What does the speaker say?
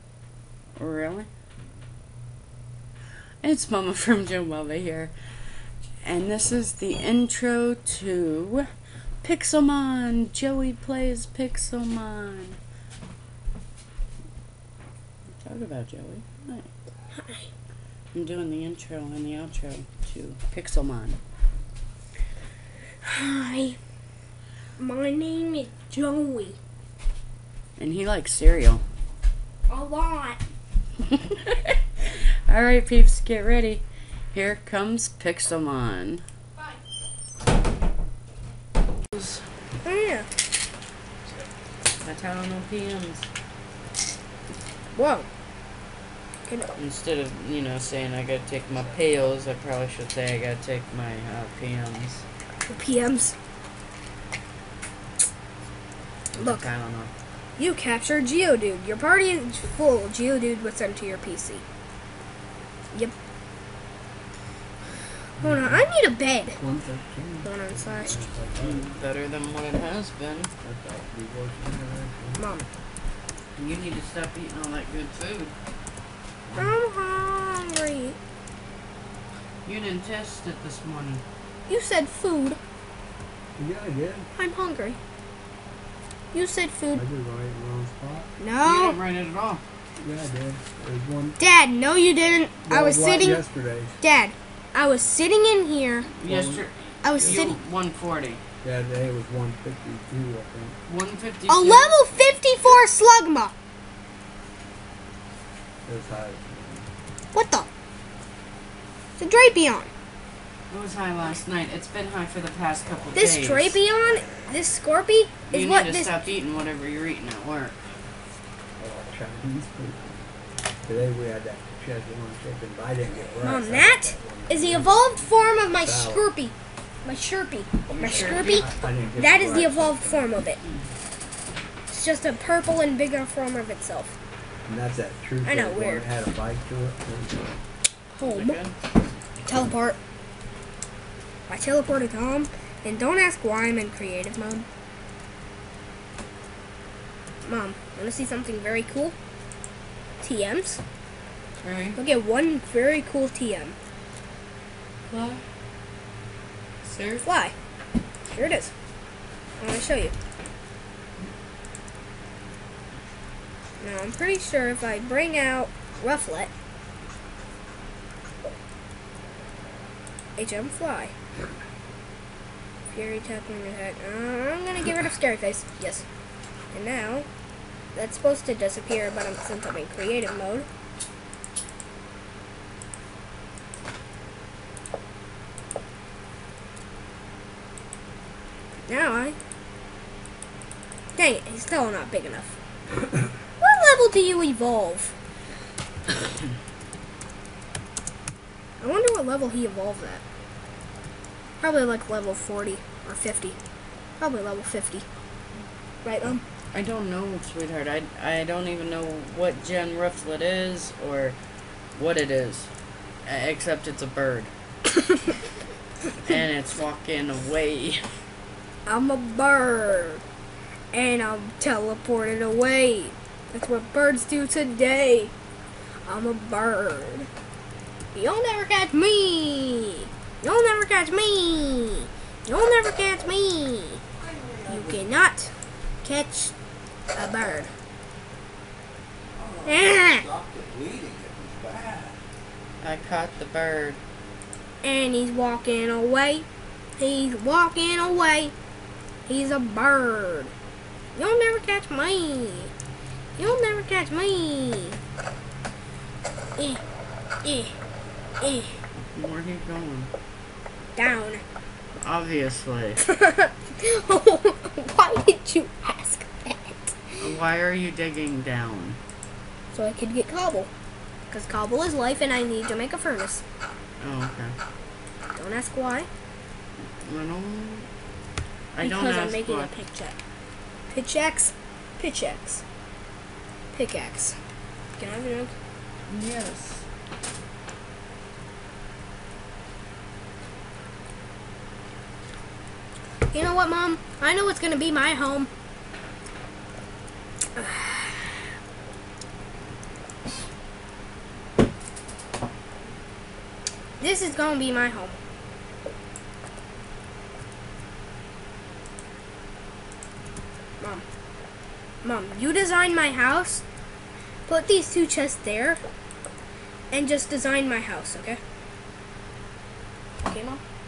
Really? It's Mama from JoeMomma here. And this is the intro to Pixelmon. Joey plays Pixelmon. Talk about Joey. Hi. Hi. I'm doing the intro and the outro to Pixelmon. Hi. My name is Joey. And he likes cereal. A lot. Alright, peeps, get ready. Here comes Pixelmon. Yeah. That's how I know PMs. Whoa. Instead of, you know, saying I gotta take my pails, I probably should say I gotta take my uh, PMs. the PMs. Look, I don't know. You captured Geodude. Your party is full. Geodude was sent to your PC. Yep. Hold on, I need a bed. Hold on, slash. Better than what it has been. Mom. You need to stop eating all that good food. I'm hungry. You didn't test it this morning. You said food. Yeah, I did. I'm hungry. You said food. I food. did right in the wrong spot. You No. didn't write it at all. Yeah, I did. There's one. Dad, no you didn't. I was sitting yesterday. Dad, I was sitting in here. Yesterday, I was you sitting 140. Yeah, today it was 152, I think. 150. a level 54 Slugma. It was high. What the? It's a Drapion. It was high last night. It's been high for the past couple days. This days. Drapion, this Scorpy, is you what need to this. stop eating whatever you're eating at work. Oh, Chinese food. Today we had that Szechuan chicken, but I didn't get rice. Mom, I got that one. is the evolved form of my Salad. Scorpy. My Sherpy. My Sherpy? Scorpy. I didn't get That is the evolved form of it. It's just a purple and bigger form of itself. And that's that true I know, one weird. had a bite to it Home. good? Teleport. I teleported home, and don't ask why I'm in creative mode. Mom, wanna see something very cool? TMs. Right. Look at one very cool TM. What? Sir? Fly. Here it is. I'm gonna show you. Now, I'm pretty sure if I bring out Rufflet, HM Fly. Fury tackling attack. Uh, I'm gonna get rid of Scary Face. Yes. And now, that's supposed to disappear, but I'm, since I'm in creative mode, Now I. Dang it, he's still not big enough. what level do you evolve? I wonder what level he evolved at. Probably like level 40 or 50. Probably level 50. Right, um? I don't know, sweetheart. I, I don't even know what Gen Rufflet is or what it is. Except it's a bird. and it's walking away. I'm a bird. And I'm teleported away. That's what birds do today. I'm a bird. You'll never catch me. You'll never catch me. You'll never catch me. You cannot catch a bird. Ah! I caught the bird. And he's walking away. He's walking away. He's a bird. You'll never catch me. You'll never catch me. Eh, eh, eh, Where'd he going? Down. Obviously. Why did you ask that? Why are you digging down? So I could get cobble. Because cobble is life and I need to make a furnace. Oh, okay. Don't ask why. I don't. I because don't I'm making why. a pickaxe. Pickaxe? Pickaxe. Pickaxe. Can I have a drink? Yes. You know what, Mom? I know it's gonna be my home. This is gonna be my home. Mom. Mom, you design my house. Put these two chests there. And just design my house, okay? Okay, Mom?